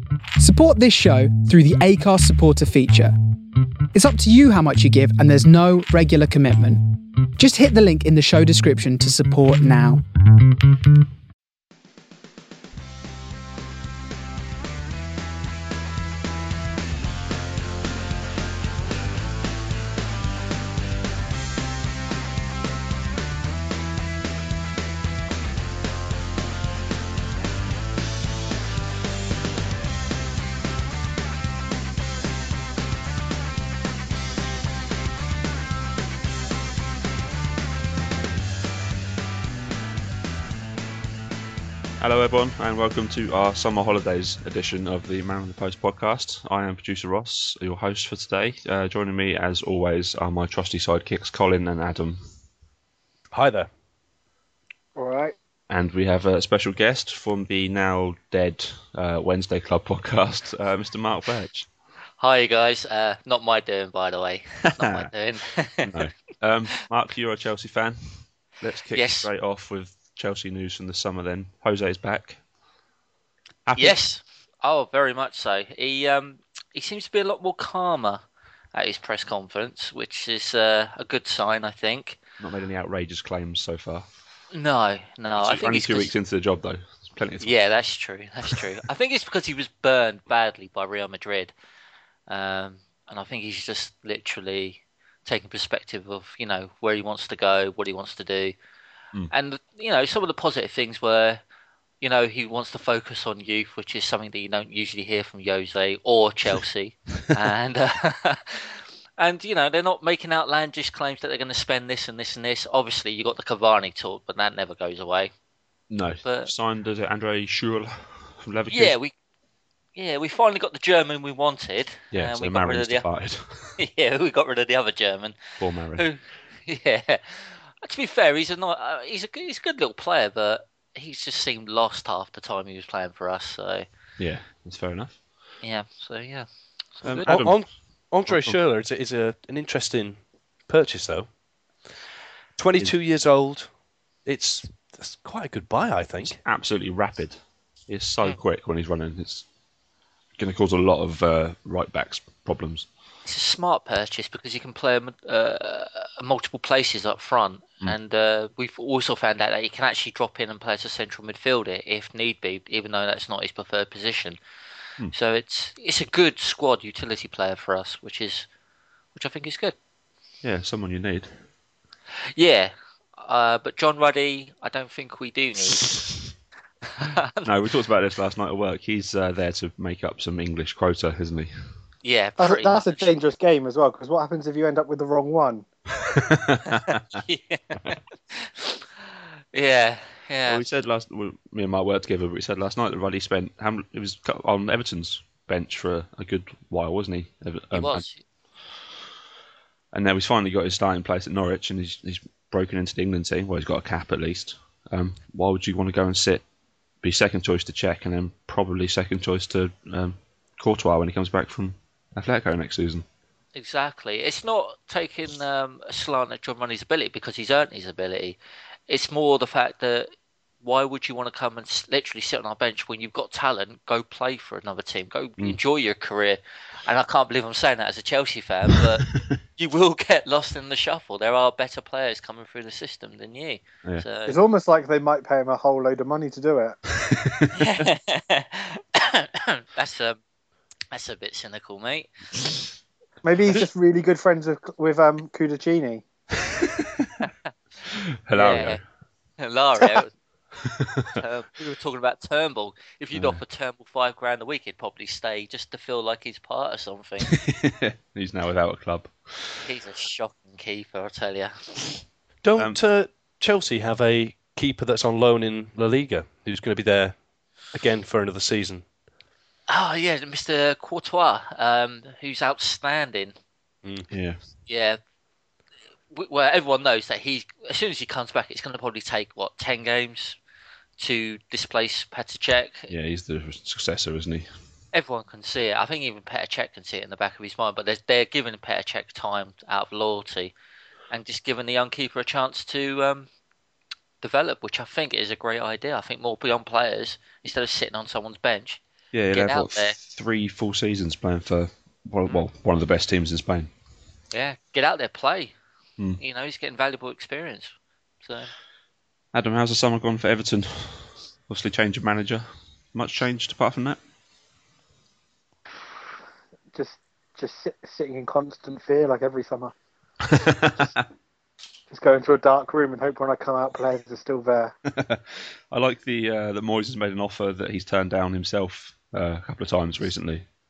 Support this show through the ACARS supporter feature. It's up to you how much you give, and there's no regular commitment. Just hit the link in the show description to support now. Hello, everyone, and welcome to our summer holidays edition of the Man with the Post podcast. I am producer Ross, your host for today. Uh, joining me, as always, are my trusty sidekicks Colin and Adam. Hi there. All right. And we have a special guest from the now dead uh, Wednesday Club podcast, uh, Mr. Mark Birch. Hi, guys. Uh, not my doing, by the way. Not my doing. No. Um, Mark, you're a Chelsea fan. Let's kick Yes. straight off with Chelsea news from the summer then. Jose's back. Happy? yes. Oh, very much so. He um he seems to be a lot more calmer at his press conference, which is uh, a good sign, I think. Not made any outrageous claims so far. No, no, Oh, I think Only it's two 'cause- weeks into the job, though. There's plenty of time. Yeah, that's true. That's true. I think it's because he was burned badly by Real Madrid, um, and I think he's just literally taking perspective of you know where he wants to go, what he wants to do, Mm. and you know some of the positive things were, you know, he wants to focus on youth, which is something that you don't usually hear from Jose or Chelsea, and. Uh, And you know they're not making outlandish claims that they're going to spend this and this and this. Obviously, you got the Cavani talk, but that never goes away. No. But- Signed as Andre Schürrle from Leverkusen. Yeah, we yeah we finally got the German we wanted. Yeah, and so we got rid Marin's of the departed. yeah we got rid of the other German. Poor Marin. Who, yeah, Uh, to be fair, he's a not uh, he's a good- he's a good little player, but he's just seemed lost half the time he was playing for us. So Yeah, that's fair enough. yeah, so yeah. So Um, good. Adam, An- Andre Oh, oh. Schürrle is, a, is a, an interesting purchase, though. 22 years old. It's that's quite a good buy, I think. absolutely rapid. He's so Hmm. quick when he's running. It's going to cause a lot of uh, right backs problems. it's a smart purchase because you can play him, uh, multiple places up front, Mm. and uh, we've also found out that he can actually drop in and play as a central midfielder if need be, even though that's not his preferred position. Hmm. So it's it's a good squad utility player for us, which is which I think is good. Yeah, someone you need. Yeah, uh, but John Ruddy, I don't think we do need. No, we talked about this last night at work. He's uh, there to make up some English quota, isn't he? Yeah, That's, pretty that's a much. dangerous game as well, because what happens if you end up with the wrong one? yeah. yeah, Well, yeah. we said last. Well, me and Mark worked together, but we said last night that Ruddy spent. How, m- it was cu- on Everton's bench for a, a good while, wasn't he? Ever- He um, was. And now he's finally got his starting place at Norwich, and he's he's broken into the England team. Well, he's got a cap at least. Um, why would you want to go and sit, be second choice to Czech, and then probably second choice to um, Courtois when he comes back from Atletico next season? Exactly. It's not taking um, a slant at John Money's ability because he's earned his ability. It's more the fact that why would you want to come and s- literally sit on our bench when you've got talent? Go play for another team. Go enjoy your career. And I can't believe I'm saying that as a Chelsea fan, but you will get lost in the shuffle. There are better players coming through the system than you. Yeah. So, It's almost like they might pay him a whole load of money to do it. that's a that's a bit cynical, mate. Maybe he's just really good friends with with um, Cudicini. Hilario. Yeah. Hilario. Tur- we were talking about Turnbull. If you'd offer Turnbull five grand a week, he'd probably stay just to feel like he's part of something. he's now without a club. he's a shocking keeper, I tell you. Um, Don't uh, Chelsea have a keeper that's on loan in La Liga who's going to be there again for another season? Oh yeah, Mr. Courtois, um, who's outstanding. Yeah. Yeah. W- Well, everyone knows that he's as soon as he comes back, it's going to probably take what ten games to displace Petr Cech. Yeah, he's the successor, isn't he? everyone can see it. I think even Petr Cech can see it in the back of his mind. But they're, they're giving Petr Cech time out of loyalty, and just giving the young keeper a chance to um, develop, which I think is a great idea. I think more young players, instead of sitting on someone's bench, Yeah, he'll Get have out what, there. three full seasons playing for well, well, one of the best teams in Spain. yeah, get out there, play. Hmm. You know, he's getting valuable experience. So Adam, how's the summer gone for Everton? Obviously, change of manager. Much changed apart from that. Just just sit, sitting in constant fear like every summer. Just go into a dark room and hope when I come out, players are still there. I like the uh, that Moyes has made an offer that he's turned down himself uh, a couple of times recently